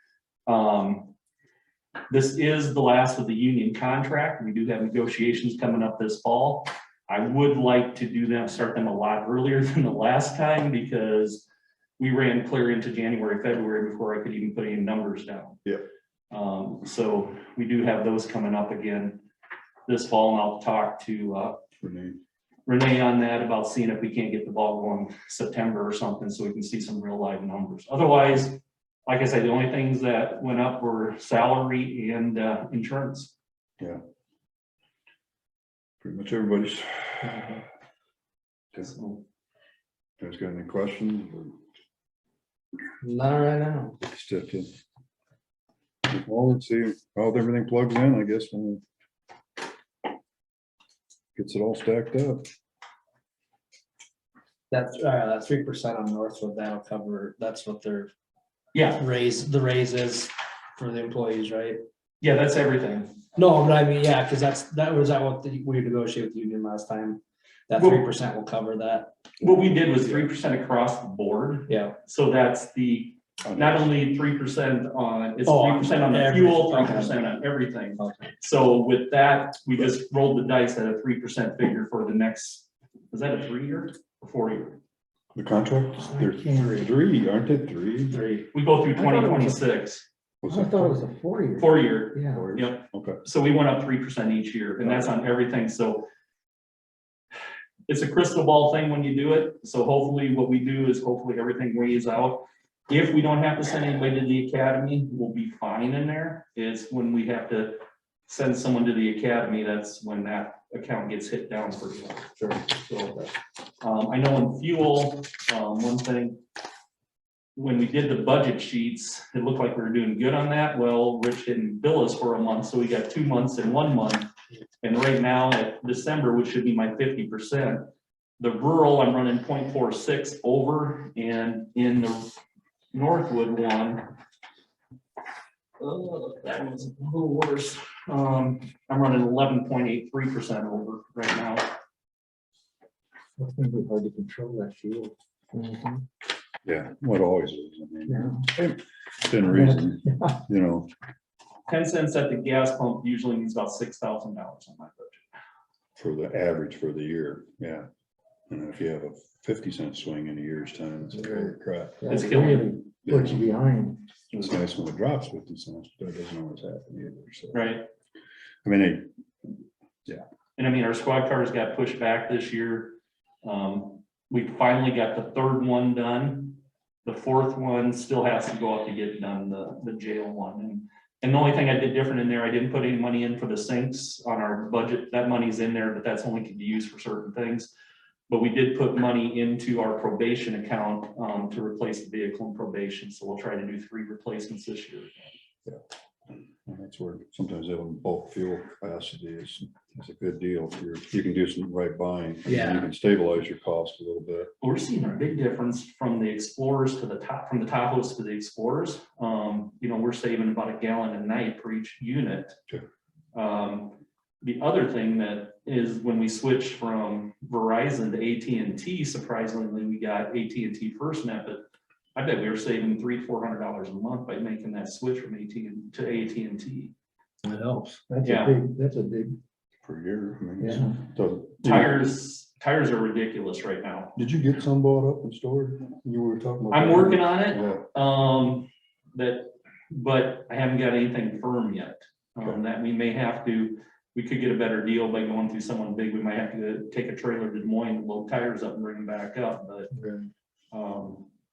Um. This is the last of the union contract. We do have negotiations coming up this fall. I would like to do them, start them a lot earlier than the last time because. We ran clear into January, February before I could even put any numbers down. Yeah. Um, so we do have those coming up again this fall and I'll talk to, uh, for me, Renee on that about seeing if we can't get the ball going September or something, so we can see some real live numbers. Otherwise, like I said, the only things that went up were salary and uh, insurance. pretty much everybody's, Mm-hmm. So, has got any questions? Not right now. or Step in. Well, let's see how everything plugs in, I guess, when it gets it all stacked up. That's, uh, that three percent on Northwood, that'll cover, that's what their Yeah, raise, the raise is for the employees, right? yeah, that's everything. No, but I mean, yeah, cause that's, that was that what the- we negotiated with the union last time. That Well- three percent will cover that, What we did was three percent across the board, yeah. so that's the, not only three percent on, it's Oh, three on percent on the everything. fuel, three percent on everything. So with that, we just rolled the dice at a three percent figure for the next, is that a three-year or four-year? The contracts, there's three, aren't there three? Three. We go through I thought twenty it was twenty-six. Was I thought it was a four year. Four year, Yeah. four? yep. Okay. So we went up three percent each year and that's on everything, so. It's a crystal ball thing when you do it, so hopefully what we do is hopefully everything weighs out. If we don't have to send anybody to the academy, we'll be fine in there. It's when we have to send someone to the academy, that's when that account gets hit down for you. Sure. So, um, I know in fuel, um, one thing, when we did the budget sheets, it looked like we were doing good on that. Well, Rich didn't bill us for a month, so we got two months in one month. And right now, at December, which should be my fifty percent, the rural, I'm running 0.46 over, and in the Northwood one, oh, that one's a little worse. Um, I'm running eleven point eight three percent over right now. It's gonna be hard to control that fuel. Yeah, what always is, I mean, Yeah. thin reason, you know, Ten cents at the gas pump usually means about six thousand dollars on my budget. for the average for the year, yeah. And if you have a fifty cent swing in a year's time, it's like, holy crap. It's That killing really Puts you behind. It's nice when it drops fifty cents, but it doesn't always happen either, so. Right? I mean, it- And I mean, our squad cars got pushed back this year. Um, we finally got the third one done. The fourth one still has to go up to get done, the, the jail one. And, and the only thing I did different in there, I didn't put any money in for the sinks on our budget. That money's in there, but that's only can be used for certain things. But we did put money into our probation account, um, to replace the vehicle in probation. So we'll try to do three replacements this year. And That's where sometimes having bulk fuel capacity is, is a good deal. If You're, you can do some right buying. and Yeah. You can stabilize your cost a little bit. we're seeing a big difference from the Explorers to the top, from the Tahoes to the Explorers. Um, you know, we're saving about a gallon a night per each unit. Sure. Um, the other thing that is when we switch from Verizon to AT&T, surprisingly, we got AT&T FirstNet, but I bet we were saving three, four hundred dollars a month by making that switch from AT to AT&T. It helps. That's Yeah. a big, that's a big, Per year, I mean, it's- yeah. doesn't- Tires, tires are ridiculous right now. Did you get some bought up and stored? You were talking about. I'm that. working on it. Yeah, Um, that, but I haven't got anything firm yet. Okay. Um, that we may have to, we could get a better deal by going through someone big. We might have to take a trailer to Des Moines, load tires up and bring them back up, but, um,